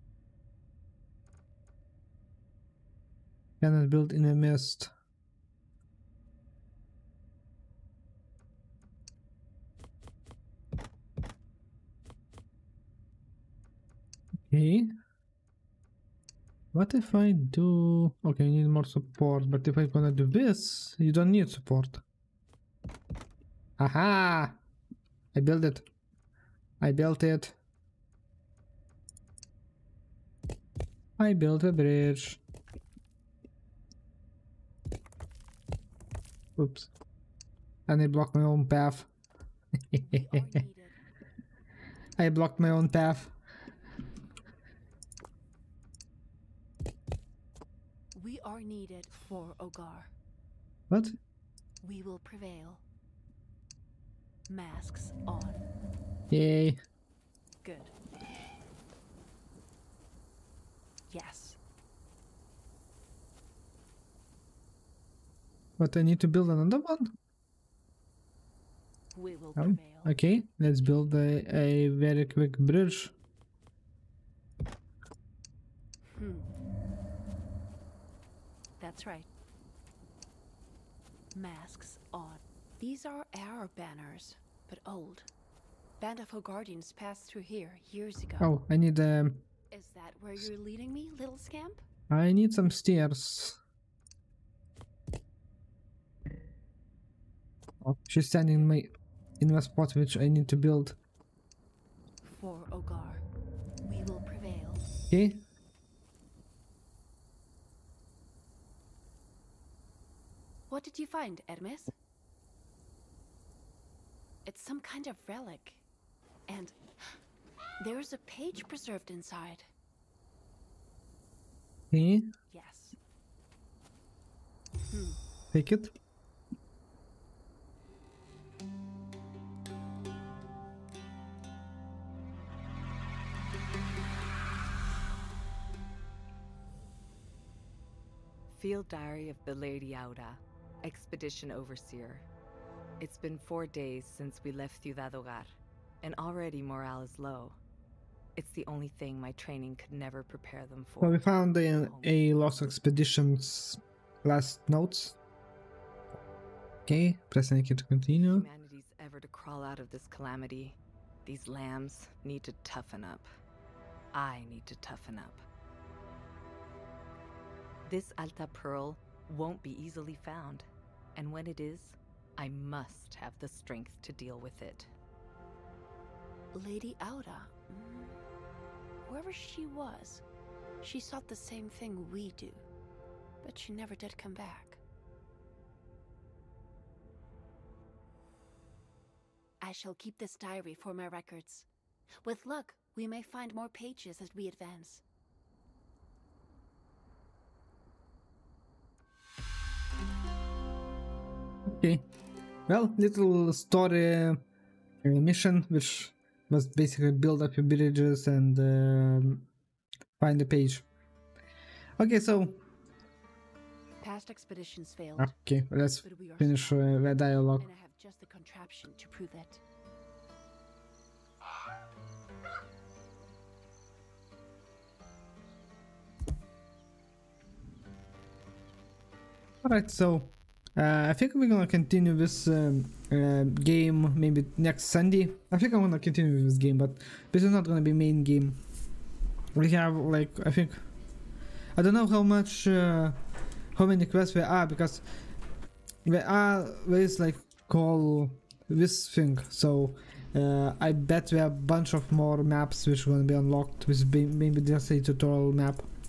Cannot build in a mist. Okay. What if I do... Okay, I need more support, but if I'm gonna do this, you don't need support. Aha! I built it. I built it. I built a bridge. Oops. And I blocked my own path. We are needed. I blocked my own path. We are needed for Hogar. What? We will prevail. Masks on. Yay. Good. Yes. But I need to build another one? We will Oh, prevail. Okay, let's build a, a very quick bridge. Hmm. That's right. Masks on. These are our banners, but old. Band of Guardians passed through here years ago. Oh, I need um, Is that where you're leading me, little scamp? I need some stairs. Oh, she's standing in my in the spot which I need to build. For Hogar, we will prevail. Okay. What did you find, Hermes? It's some kind of relic. And there's a page preserved inside. Okay. Yes. Hmm. Take it. Field Diary of the Lady Auda, Expedition Overseer. It's been four days since we left Ciudad Hogar, and already morale is low. It's the only thing my training could never prepare them for. So we found a, a Lost Expeditions last notes. Okay, pressing key to continue. humanity's ever to crawl out of this calamity, these lambs need to toughen up. I need to toughen up. This Alta Pearl won't be easily found, and when it is, I must have the strength to deal with it. Lady Aura. Mm, whoever she was, she sought the same thing we do. But she never did come back. I shall keep this diary for my records. With luck, we may find more pages as we advance. Okay. Well, little story uh, mission, which was basically build up your bridges and um, find the page. Okay, so Past expeditions failed, okay, let's but we are finish uh, the dialogue. and I have just the contraption to prove it. Alright, so uh, I think we're gonna continue this um, uh, game maybe next Sunday. I think I'm gonna continue with this game, but this is not gonna be main game. We have like I think I don't know how much uh, how many quests there are because there are there is like call this thing. So uh, I bet there are a bunch of more maps which are gonna be unlocked with maybe just a tutorial map.